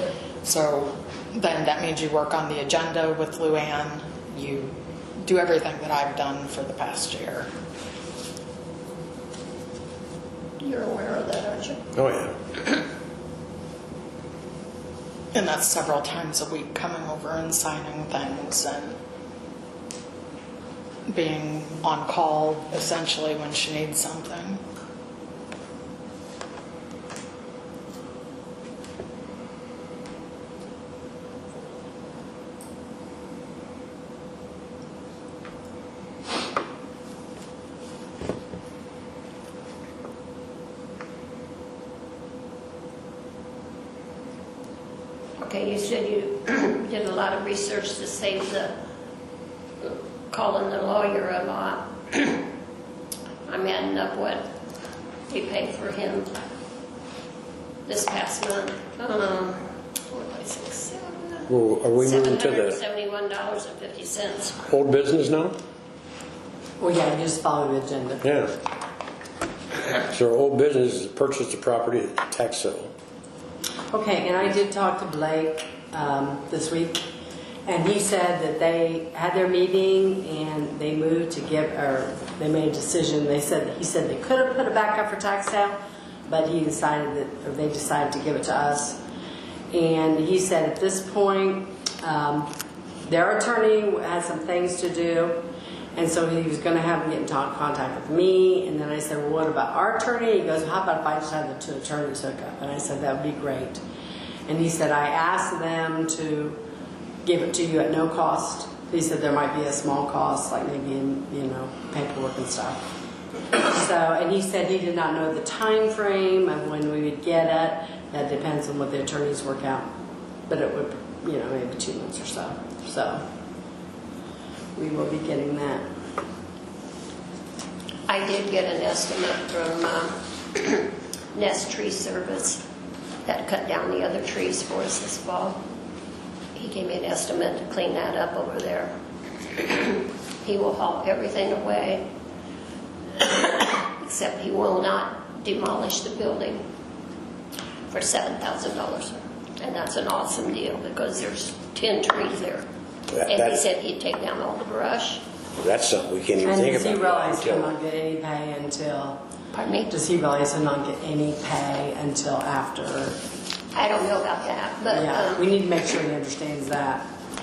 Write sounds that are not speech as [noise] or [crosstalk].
So then that means you work on the agenda with Luann. You do everything that I've done for the past year. You're aware of that, aren't you? Oh, yeah. And that's several times a week coming over and signing things and being on call essentially when she needs something. Okay, you said you [clears throat] did a lot of research to save the, calling the lawyer a lot. [clears throat] I'm adding up what we paid for him this past month. Um, four, five, six, seven. Well, are we moving to the $771.50. old business now? Well, yeah, you just follow the agenda. Yeah. So our old business is purchase the property at tax sale. Okay, and I did talk to Blake um, this week, and he said that they had their meeting and they moved to give, or they made a decision. They said, he said they could have put it back up for tax sale, but he decided that, or they decided to give it to us. And he said at this point, um, their attorney had some things to do, and so he was going to have him get in talk, contact with me. And then I said, Well, what about our attorney? He goes, How about if I just have the two attorneys hook up? And I said, That would be great. And he said, I asked them to give it to you at no cost. He said there might be a small cost, like maybe in, you know, paperwork and stuff. So, and he said he did not know the time frame of when we would get it. That depends on what the attorneys work out, but it would, you know, maybe two months or so. So, we will be getting that. I did get an estimate from um, [clears throat] Nest Tree Service that cut down the other trees for us this fall. He gave me an estimate to clean that up over there. [clears throat] He will haul everything away, [coughs] except he will not demolish the building for $7,000. And that's an awesome deal because there's 10 trees there. That- And he that- said he'd take down all the brush. That's something we can't even And think does about. he realize he'll until- not get any pay until, Pardon me? does he realize he'll not get any pay until after? I don't know about that, but, Yeah, we um, need to make sure he understands that.